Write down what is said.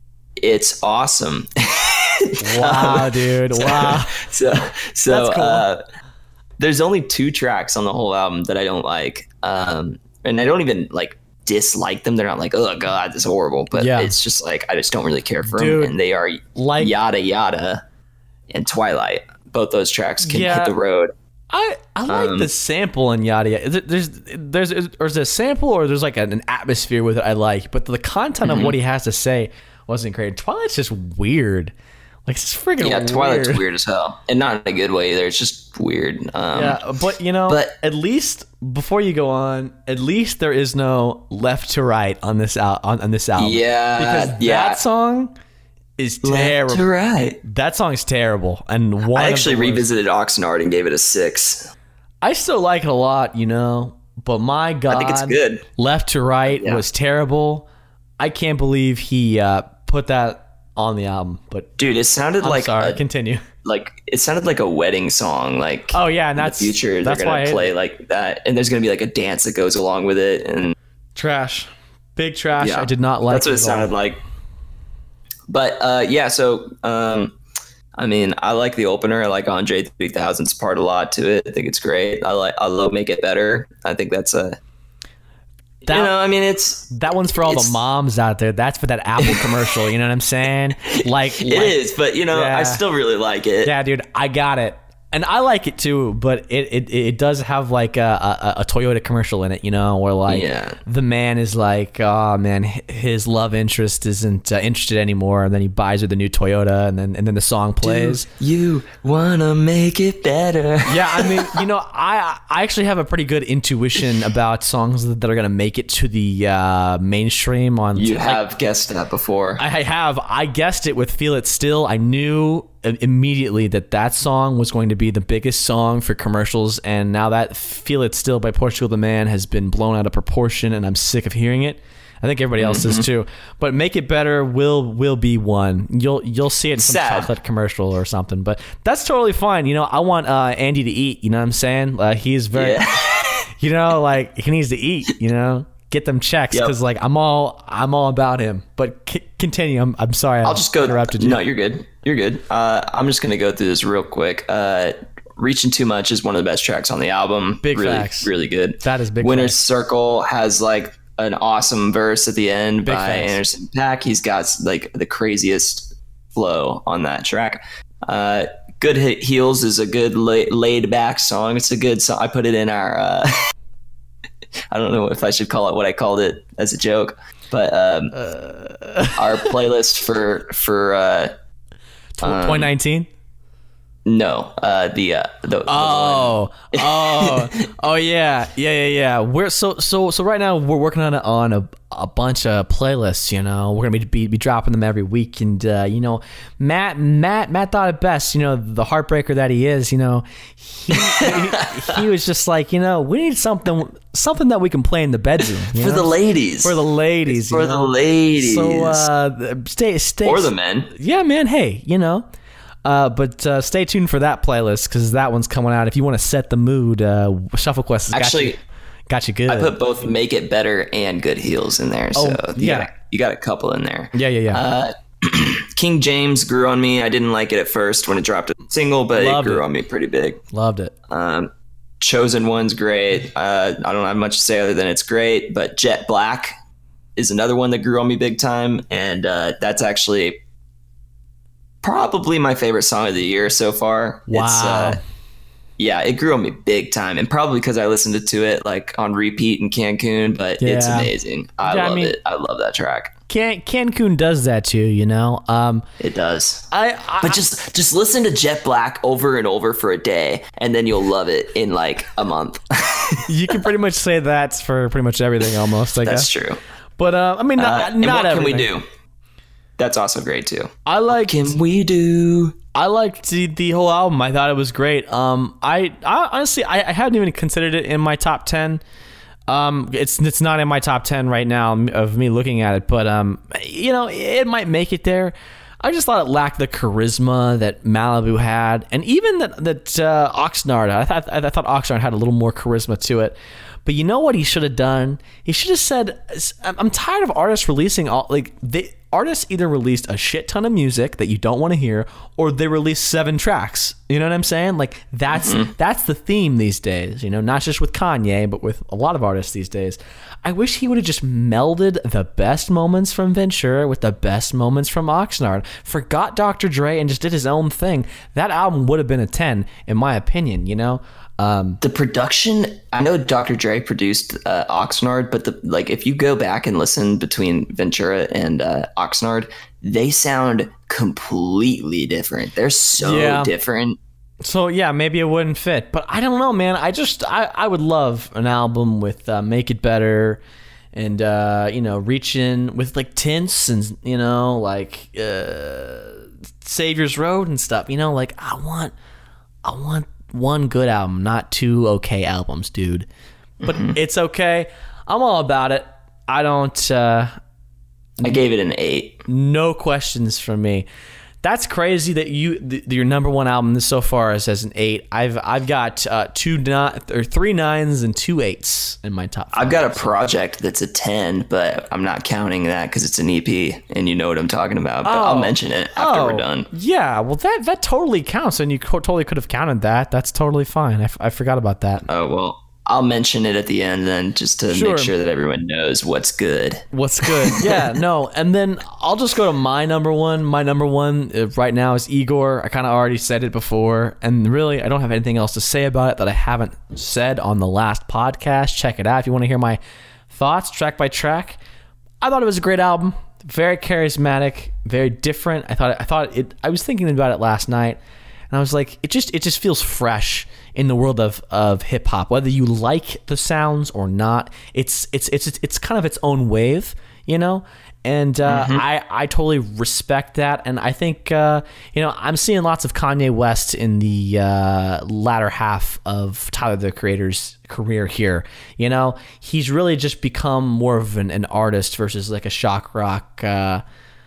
it's awesome. Wow, dude. Wow. so so That's cool. uh there's only two tracks on the whole album that I don't like. Um and I don't even like dislike them. They're not like, oh god, this is horrible. But Yeah. it's just like I just don't really care for Dude, them, and they are like- yada yada and Twilight. Both those tracks can Yeah. hit the road. I, I like Um, the sample and yada yada. There's there's or is it a sample or there's like an, an atmosphere with it I like, but the content Mm-hmm. of what he has to say wasn't great. Twilight's just weird. Like it's freaking Yeah, weird. Twilight's weird as hell, and not in a good way either. It's just weird. Um, Yeah, but you know, but- at least before you go on, at least there is no left to right on this out on, on this album. Yeah, because yeah. that song is Left terrible. to right. That song's terrible, and one I actually revisited Oxnard and gave it a six. I still like it a lot, you know, but my God, I think it's good. Left to right Yeah. was terrible. I can't believe he uh, put that on the album. But Dude, it sounded I'm like sorry, a, continue. like it sounded like a wedding song. Like Oh yeah, and in that's the future That's they're gonna play it. like that, and there's gonna be like a dance that goes along with it, and trash, big trash. yeah, I did not like. That's what it all. sounded like. But uh, yeah, so um, I mean, I like the opener. I like Andre 3000's part a lot to it. I think it's great. I like I love Make It Better. I think that's a That- you know, I mean, it's That one's for all the moms out there. That's for that Apple commercial. You know what I'm saying? Like, it is, but you know, Yeah. I still really like it. Yeah, dude, I got it, and I like it too. But it it, it does have like a, a, a Toyota commercial in it, you know, where like Yeah. the man is like, oh man, his love interest isn't uh, interested anymore, and then he buys her the new Toyota, and then and then the song plays. Do You wanna make it better? Yeah, I mean, you know, I I actually have a pretty good intuition about songs that are gonna make it to the uh, mainstream on. You like, have guessed that before. I have. I guessed it with "Feel It Still." I knew immediately that that song was going to be the biggest song for commercials, and now that "Feel It Still" by Portugal the Man has been blown out of proportion, and I'm sick of hearing it. I think everybody else Mm-hmm. is too. But "Make It Better" will will be one. You'll you'll see it in some Sad. chocolate commercial or something. But that's totally fine. You know, I want uh, Andy to eat. You know what I'm saying? Uh, he's very Yeah. you know, like he needs to eat, you know, get them checks Yep. because like I'm all I'm all about him. But c- continue. I'm, I'm sorry. I'll just go. interrupted you. No, you're good. You're good. Uh, I'm just gonna go through this real quick. Uh, Reachin' 2 Much is one of the best tracks on the album. Big really, facts. really good. That is big Winner's facts. Circle has like an awesome verse at the end Big by facts. Anderson .Paak. He's got like the craziest flow on that track. Uh, Good He- Heels is a good la- laid back song. It's a good song. I put it in our. Uh, I don't know if I should call it what I called it as a joke, but um, our playlist for for uh, 2019. No uh, the uh, the, the one- Oh, oh, oh yeah, yeah, yeah, yeah. We're so so so right now we're working on a, on a, a bunch of playlists. You know, we're gonna be be, be dropping them every week, and uh, you know, Matt Matt Matt thought it best. You know, the heartbreaker that he is. You know, he, he, he was just like, you know, we need something something that we can play in the bedroom you for know? the ladies for the ladies. you for the ladies So uh, stay stay or the men. yeah, man. Hey, you know. Uh, but uh, stay tuned for that playlist because that one's coming out. If you want to set the mood, uh, Shuffle Quest Actually, got you, got you good. I put both "Make It Better" and "Good Heels" in there, so Oh, you yeah. got you got a couple in there. yeah, yeah, yeah. Uh, King James grew on me. I didn't like it at first when it dropped a single, but Loved it grew it. on me pretty big. Loved it. Um, Chosen One's great. Uh, I don't have much to say other than it's great. But Jet Black is another one that grew on me big time, and uh, that's actually probably my favorite song of the year so far. It's, Wow. uh, yeah, it grew on me big time, and probably because I listened to it like on repeat in Cancun. But it's amazing. I Yeah, I love mean- it. I love that track. Can Cancun does that too, you know. Um, It does. I, I But just just listen to Jet Black over and over for a day, and then you'll love it in like a month. you can pretty much say that for pretty much everything almost. I guess That's guess. true. But uh, I mean, Uh, not, and not what can we do? That's also great too. I like Can we do? I liked the, the whole album. I thought it was great. Um, I, I honestly, I, I hadn't even considered it in my top ten. Um, it's it's not in my top ten right now of me looking at it, but um, you know, it might make it there. I just thought it lacked the charisma that Malibu had, and even that that uh, Oxnard. I thought I thought Oxnard had a little more charisma to it. But you know what he should have done? He should have said, "I'm I'm tired of artists releasing all like they." Artists either released a shit ton of music that you don't want to hear, or they released seven tracks. You know what I'm saying? Like that's mm-hmm. that's the theme these days. You know, not just with Kanye, but with a lot of artists these days. I wish he would have just melded the best moments from Ventura with the best moments from Oxnard. Forgot Dr. Dre and just did his own thing. That album would have been a ten, in my opinion. You know. Um, the production i know dr dre produced uh, oxnard but the like if you go back and listen between ventura and uh, oxnard they sound completely different they're so Yeah. different So yeah, maybe it wouldn't fit, but I don't know, man. I just I, I would love an album with uh, "Make It Better" and uh, you know reach in with like tints and you know like uh, Savior's Road and stuff. You know, like I want I want one good album, not two okay albums, dude. But it's okay. I'm all about it. I don't. Uh, i gave it an eight no questions from me. That's crazy that you th- your number one album so far is as an eight. I've I've got uh, two ni- or three nines and two eights in my top. i've got a project that's a 10 but i'm not counting that because it's an ep and you know what i'm talking about but i'll Oh. mention it after Oh, we're done Yeah, well that that totally counts, and you co- totally could have counted that. That's totally fine. I, f- I forgot about that. oh well i'll mention it at the end then just to Sure. make sure that everyone knows what's good What's good? yeah, no, and then I'll just go to my number one. My number one uh, right now is Igor. I kind of already said it before, and really, I don't have anything else to say about it that I haven't said on the last podcast. Check it out if you want to hear my thoughts track by track. I thought it was a great album, very charismatic, very different. I thought I thought it. I was thinking about it last night, and I was like, it just it just feels fresh in the world of of hip hop. Whether you like the sounds or not, it's it's it's it's kind of its own wave, you know. And uh, I I totally respect that, and I think uh, you know I'm seeing lots of Kanye West in the uh, latter half of Tyler the Creator's career here. You know, he's really just become more of an, an artist versus like a shock rock uh,